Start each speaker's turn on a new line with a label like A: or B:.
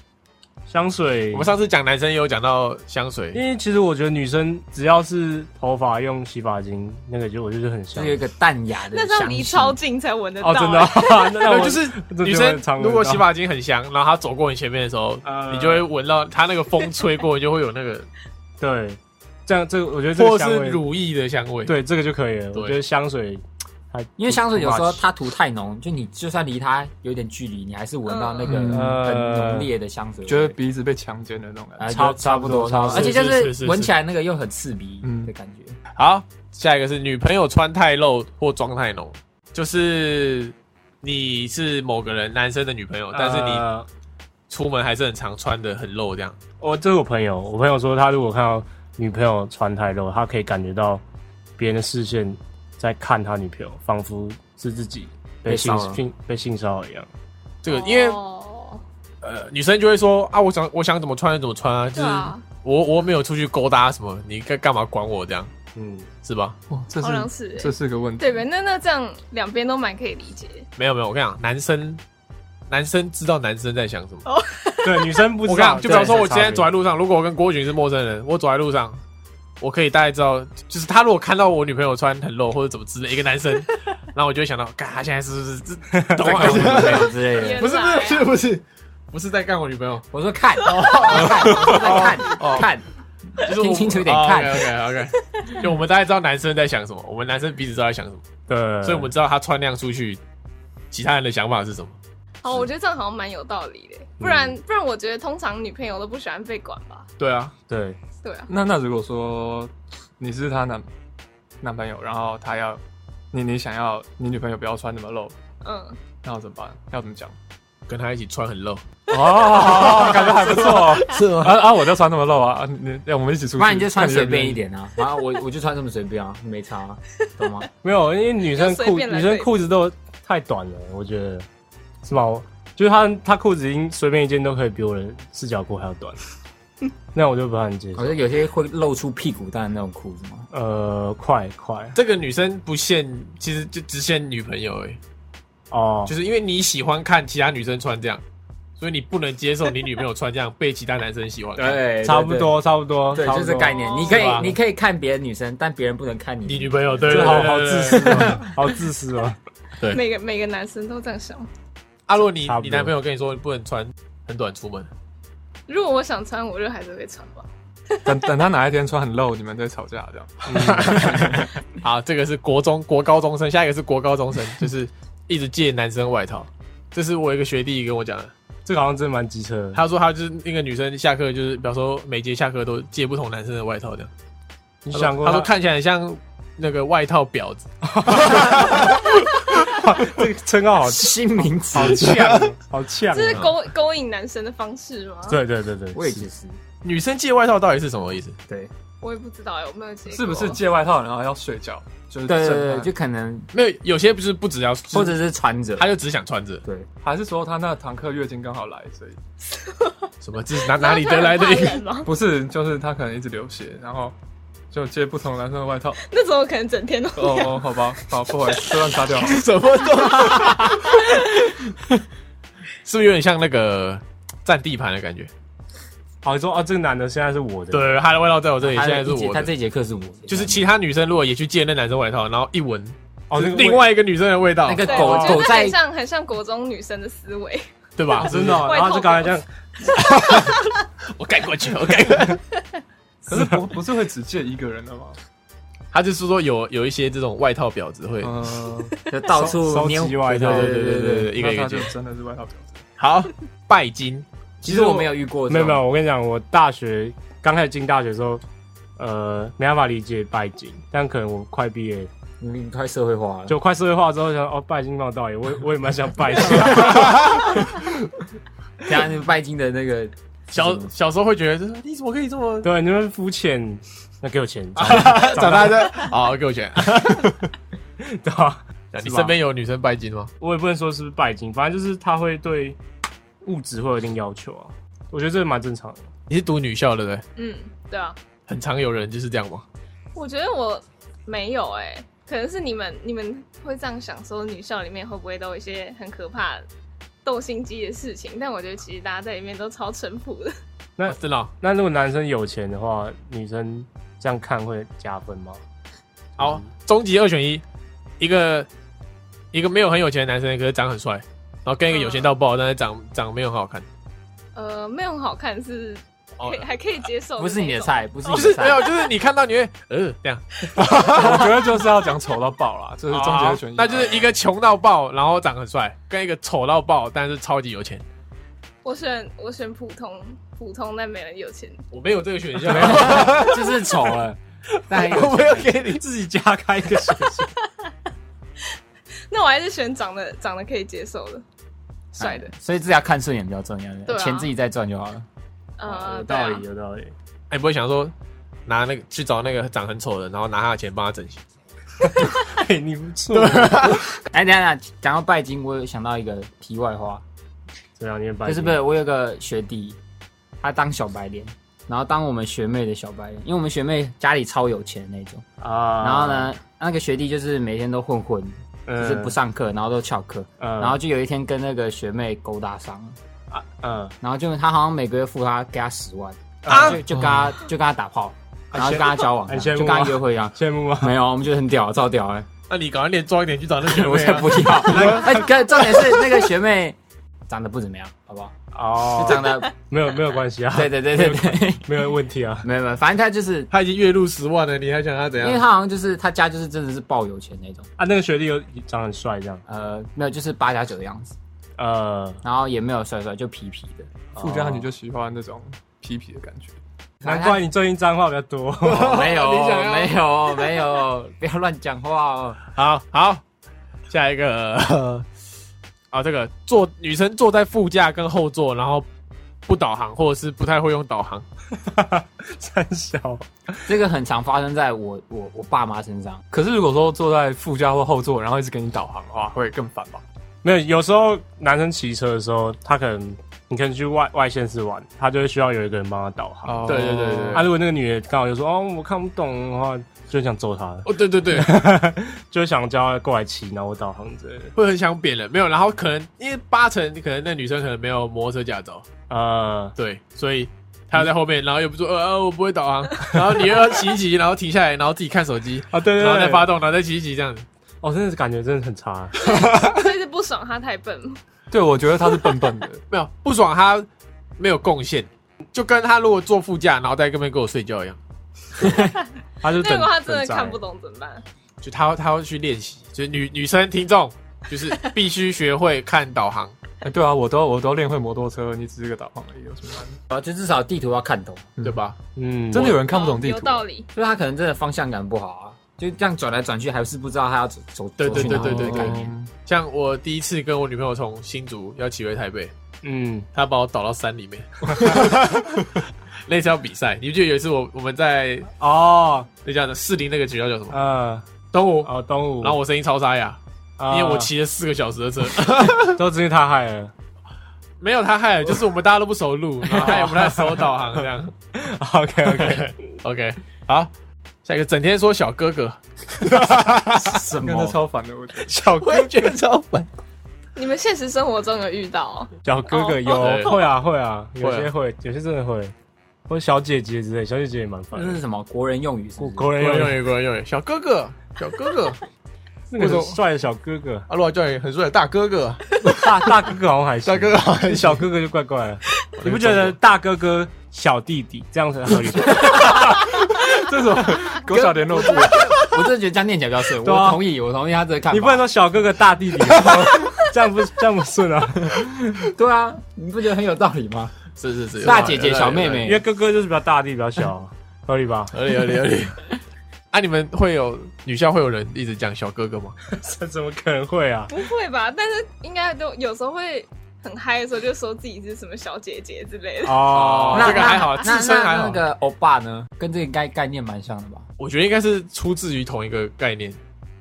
A: 香水，
B: 我们上次讲男生也有讲到香
A: 因
B: 水，
A: 为其实我觉得女生只要是头发用洗发精，那个就我就是很
C: 就
A: 香
C: 是。有一个淡雅的
D: 那
C: 香气。
D: 张离超近才闻得到、欸
A: 哦， 真的啊，那那
B: 对，
A: 我
B: 欸就是
A: 这
B: 女
A: 就会
B: 生
A: 常闻
B: 如果
A: 到
B: 洗发精很香，然后她走过你前面的时候，
A: 呃
B: 你就会闻到她那个风吹过，就会有那个，
A: 对，这样这个我觉得 这
B: 或
A: 个
B: 者
A: 香
B: 是
A: 味，
B: 乳液的香味。，
A: 对这个就可以了。
B: 对
A: 我觉得香水还，
C: 因为香水有时
A: too
C: 候
A: much
C: 它涂太浓，就你就算离它有点距离，你还是闻到那个
E: 嗯
C: 很浓烈的香水味，
E: 觉得鼻子被强奸的那种感
C: 啊
E: 觉。
C: 就差不多，
A: 差
C: 差
A: 不多
C: 不多，而且就是
B: 是是
C: 是
B: 是
C: 闻起来那个又很刺鼻的感觉。
B: 好，下一个是女朋友穿太露或妆太浓，就是你是某个人男生的女朋友，哦但是你
A: 呃
B: 出门还是很常穿的很露这样。
A: 我这是我朋友，我朋友说他如果看到女朋友穿太露，他可以感觉到别人的视线在看他女朋友，仿佛是自己被
C: 被
A: 性
C: 骚扰
A: 性被性骚扰一样。
B: 这个因为
D: 哦
B: 呃女生就会说啊，我想我想怎么穿就怎么穿啊，就
D: 对
B: 是
D: 啊，
B: 我我没有出去勾搭什么，你该干嘛管我这样
A: 嗯，
B: 是吧？
E: 哇，这
D: 好像
E: 是
D: 是
E: 这是个问题。
D: 对吧？那那这样两边都蛮可以理解。
B: 没有没有，我跟你讲，男生男生知道男生在想什么。
A: 对，女生不
B: 我
A: 知
B: 跟你
A: 道。
B: 讲，就比方说，我今天走在
A: 转
B: 路上，如果我跟郭群是陌生人，我走在路上，我可以大概知道，就是他如果看到我女朋友穿很露或者怎么之类，一个男 生，然后我就会想到，干，他现在是不是这懂我
C: 干
B: 女朋友
C: 我女朋友之类的，
D: 原
B: 不是
D: 来
B: 不
D: 啊
B: 是不是不是不是在干我女朋友，
C: 我说看，看，我说在看，看，
B: 就是我
C: 听清楚一点看
B: OK OK OK，就我们大概知道男生在想什么，我们男生彼此知道在想什么，
A: 嗯对，
B: 所以我们知道他穿那样出去，其他人的想法是什么。
D: 哦，我觉得这样好像蛮有道理的，
B: 嗯
D: 不然、不然，我觉得通常女朋友都不喜欢被管吧？
B: 对啊，
A: 对
D: 对啊，
E: 那那如果说你是她男男朋友，然后他要你你想要你女朋友不要穿那么露，
D: 嗯，
E: 那要怎么办？要怎么讲？
B: 跟他一起穿很露，
E: 哦，感觉还不错。
C: 是吗？
E: 啊啊！我就穿那么露啊！啊你你我们一起出去，
C: 不然你就穿
E: 看愿
C: 随
E: 不
C: 便
E: 愿
C: 一
E: 意。
C: 点啊，然后我我就穿这么随便啊，没差啊，懂吗？
A: 没有，因为女生
D: 就随
A: 裤
D: 便来
A: 女生
D: 对
A: 裤子都太短了，我觉得是吧？我就是她她裤子已经随便一件都可以比我的四角裤还要 短，那我就不太能接受
C: 好。像有些会露出屁股蛋的那种裤子嘛，
A: 呃，快快
B: 这个女生不限，其实就只限女朋友而已。
A: 哦，
B: 就是因为你喜欢看其他女生穿这样，所以你不能接受你女朋友穿这样被其他男生喜欢。，
C: 对
A: 差不。多差不多，
C: 对，
A: 差不
C: 就
A: 多
C: 是概念，你可
B: 是吧
C: 以，你可以看别的女生，但别人不能看
B: 你
C: 你。
B: 女朋友对
A: 这
B: 对
A: 好
B: 对
A: 好
B: 对
A: 自私哦， 好自私哦。
B: 对
D: 每个每个男生都这样想，
B: 啊，如果你
A: 差不多
B: 你男朋友跟你说你不能穿很短出门，
D: 如果我想穿，我就还是会穿吧。
E: 等等他哪一天穿很露，你们再吵 架这样。
B: 好，这个是国中国高中生，下一个是国高中生，就是一直借男生外套。这是我一个学弟跟我讲的，
A: 这个好像真的蛮机车的。
B: 他说他就是那个女生下课就是，比方说每节下课都借不同男生的外套这样。
A: 你
B: 他
A: 想
B: 说
A: 过
B: 他说
A: 他
B: 看起来很像那个外套婊子，
A: 这个称号好
C: 新名词，
A: 好呛，好呛
D: 这是
A: 啊。
D: 勾勾引男生的方式吗？，
A: 对对对对，
C: 我也
A: 是
C: 觉是，
B: 女生借外套到底是什么意思？
C: 对
D: 我也不知道哎，我没有接过。
E: 是不是借外套然后要睡觉？就是
C: 对对
E: 正
C: 对，
E: 派
C: 就可能
B: 没有，有些不是不只要，
C: 或者是穿着
B: 他，就只想穿着
C: 对，
E: 还是说他那堂课月经刚好来，所以
B: 什么，这是哪哪里得来的一
D: 那他很怕
B: 个？
D: 冷吗？
E: 不是就是他可能一直流血，然后就借不同男生的 外套。
D: 那种可能整天都
E: 哦哦，好吧，好，不好意思，这段 擦掉。
B: 什么都，是不是有点像那个占地盘的感觉？
A: 好你说啊，这个男的现在是我的，，
B: 对，他的外套在我这里，
C: 他
B: 现在是
C: 一节
B: 我
C: 他
B: 的。
C: 这节课是我的，
B: 就是其他女生如果也去借那男生外套，然后一闻，
A: 哦，那个
B: 另外一个女生的味道，
C: 那个
D: 对，
C: 狗
D: 我觉
C: 狗
D: 得
C: 在
D: 很像很像国中女生的思维，
B: 对吧？
A: 真的哦，
D: 外
A: 然
D: 套
A: 后就刚才这样，
B: 我盖过去，我盖过去。
E: 可是不不是会只借一个人的吗？
B: 他就是说有有一些这种外套婊子会，
E: 嗯，
C: 就到处
A: 收
C: 捏
A: 集外套
B: 对对对对对，一个一个
E: 那他就
B: 接。
E: 真的是外套婊子。
B: 好，拜金，
C: 其实我没有遇过，
A: 没有没有，，我跟你讲，我大学刚开始进大学的时候，呃，没办法理解拜金，但可能我快毕业，
C: 你你太社会化了，
A: 就快社会化之后想，哦，拜金蛮有道理，我也 我也蛮想拜金。
C: 这样就拜金的那个
B: 小小时候会觉得，你怎么可以这么？
A: 对，你们肤浅，那给我 钱，
B: 长大的好，给我 选。
A: 对
C: 啊
A: 吧？
B: 你身边有女生拜金吗？
A: 我也不能说是不是拜金，反正就是他会对物质会有一定要求啊。我觉得这蛮正常的。
B: 你是读女校的对不对？
D: 嗯，对啊，
B: 很常有人就是这样吗？
D: 我觉得我没有哎、可能是你们你们会这样想，说女校里面会不会都有一些很可怕斗心机的事情？但我觉得其实大家在里面都超淳朴的，
A: 那
B: 啊真的哦
A: 那如果男生有钱的话，女生这样看会加分吗？
B: 好，终极二选一，一个一个没有很有钱的男生，可是长很帅，然后跟一个有钱到
E: 嗯
B: 爆，但是长长没有很好看。
D: 呃，没有很好看是
B: 哦
D: 可以、还可以接受那种，
C: 不是你的菜，不是
B: 就
C: 你的
B: 是没有，
C: 菜，
B: 就是你看到你会呃这样，
E: 我觉得就是要讲丑到爆啦，这是终结的选
B: 啊好
E: 一。
B: 那就是一个穷到爆，然后长很帅，跟一个丑到爆，但是超级有钱。
D: 我选我选普通普通但没人有钱，
B: 我 没有这个选项，
C: 就是丑了，但
B: 我没有给你 自己加开一个选项。
D: 那我还是选长得长得可以接受的，帅的，
C: 所以自己要看顺眼比较重要，
D: 对啊
C: 钱自己再赚就好了。
D: 呃，
A: 有
D: 对
A: 道
D: 啊
A: 理，，有道理。
B: 哎，不会想说拿那个去找那个长很丑的，然后拿他的钱帮他整形。
A: 嘿，你不错，
C: 哎，等一下等一下，讲到拜金，我有想到一个题外话，
A: 这两啊年拜
C: 就
A: 金
C: 是不是我有个学弟，他当小白脸，然后当我们学妹的小白脸，因为我们学妹家里超有钱那种，
A: 啊？
C: 然后呢，那个学弟就是每天都混混，
A: 嗯，
C: 就是不上课，然后都翘课，
A: 嗯，
C: 然后就有一天跟那个学妹勾搭上了，
A: 嗯，
C: 然后就他好像每个月付他给他十万，
B: 啊
C: 然后就就跟他就跟他打炮，然后就跟他交往，
A: 很
C: 就
A: 羡慕
C: 跟他
A: 吗
C: 约会 一样。
A: 羡慕吗？
C: 没有，我们觉得很屌，超屌哎、
B: 那你赶快练壮一点去 找那学
C: 我
B: 妹
C: 才
B: 啊
C: 不！要。 哎，可重点是那个学妹长得不怎么样，好不好？
A: 哦
C: 就，长得，
A: 没有没有关系啊，
C: 对对对对对，
A: 没有问题啊。
C: 没有没有，反正他就是，
B: 他已经月入十万了，你还想他怎
C: 因为
B: 样？
C: 他好像就是他家就是真的是爆有钱那种，
A: 啊，那个学历有长很帅这样，
C: 呃，没有就是八加九的样子，
A: 呃，
C: 然后也没有帅帅，就皮皮的。
E: 富家女就喜欢那种痞痞的感觉。
A: 难怪你最近脏话比较多。
C: 哦没有
B: 你想要
C: 没有没有，不要乱讲话哦。
B: 好好，下一个 啊，这个坐女生坐在副驾跟后座，然后不导航或者是不太会用导航。
A: 三小，
C: 这个很常发生在我我我爸妈身上，
E: 可是如果说坐在副驾或后座，然后一直给你导航的话，会更烦吧？
A: 没有，有时候男生骑车的时候，他可能你可能去外外县市玩，他就会需要有一个人帮他导航。
E: 哦
B: 对对对对
A: 啊，如果那个女的刚好就说哦我看不懂的话，就想揍他，
B: 哦，对对 对，
A: 就想叫他过来骑，然后我导航之类的。
B: 会很想扁人，没有，然后可能因为八成可能那女生可能没有摩托车驾照，
A: 呃，
B: 对，所以她在后面，然后又不说呃呃我不会导 航，然后你又要骑一骑，然后停下来，然后自己看手 机，
A: 啊，对对
B: 然后再
A: 对，
B: 发动，然后再骑一骑这样子。
A: 哦，真的是感觉真的很差。
D: 所以是不爽他太笨，
E: 对，我觉得他是笨笨的，
B: 没有不爽，他没有贡献，就跟他如果坐副驾，然后在那边跟我睡觉一样，
A: 他就
D: 那如
A: 等
D: 果他真的
A: 等在
D: 看不懂怎么办？
B: 就他他会去练习，就是女女生听众 就是必须学会看导航，
E: 哎，对啊，我都我都练会摩托车，你只是个导航而已，有什么难？
C: 啊，就至少地图要看懂，
B: 对吧？
A: 嗯，
E: 真的有人看不懂
D: 哦
E: 地图啊
D: 有，道理。
C: 就是他可能真的方向感不好啊，就这样转来转去，还是不知道他要走走
B: 对
C: 走去
B: 对
C: 哪
B: 对对
C: 的
B: 对
C: 概念。
E: 嗯
B: 像我第一次跟我女朋友从新竹要骑回台北，
A: 嗯，
B: 他把我导到山里面，那次要比赛，你不记得有一次我我们在
A: 哦，
B: 那叫什么士林那个学校叫什么
A: 嗯，
B: 东吴，
A: 哦，东吴，
B: 然后我声音超沙哑，因
A: 啊
B: 为我骑了四个小时的车，
A: 都是因为他害了，
B: 没有他害，就是我们大家都不熟路，然后他也不太熟导航这样。
A: OK OK，
B: OK，好，下一个整天说小哥哥，
C: 什
E: 真的
C: 么？
E: 超烦的，我觉得。
B: 小哥哥超烦，
D: 你们现实生活中有遇到哦？
A: 小哥哥有
B: 对
A: 会啊会啊，有
B: 会
A: 些
B: 啊
A: 会，有些真的会，或者小姐姐之类，小姐姐也蛮烦
C: 这是
A: 的，
C: 什么嗯国人用语是不
A: 国
C: 是？
A: 国
B: 有
A: 人
B: 有
A: 有
B: 有有有小哥哥，小哥哥，啊
A: 那个很帅的小哥哥，
B: 阿洛叫你很帅的大哥哥，
A: 大大哥哥好像还行
B: 大哥，哥好 像
A: 小哥哥就怪怪了，你不觉得大哥哥小弟弟这样才合理？
E: 这种狗小联络部，
C: 我真的觉得这样念起来比较顺。
A: 对啊
C: 我同意，我同意他这个看法。
A: 你不能说小哥哥大弟 弟，然后这样不这样不顺啊？
C: 对啊，你不觉得很有道理吗？
B: 是是是，有
C: 大姐姐、
B: 有
C: 小妹
A: 因为
C: 妹，
A: 哥哥就是比较大弟，比较小，啊合理吧？
B: 合理合理合理。哎啊，你们会有女校会有人一直讲小哥哥吗？
A: 这怎么可能会啊？
D: 不会吧？但是应该都有时候会很嗨的时候，就说自己是什么小姐姐之类的。
A: 哦，
B: 这个还好
C: 那
B: 自身还好
C: 那那个欧巴呢，跟这个概概念蛮像的吧？
B: 我觉得应该是出自于同一个概念，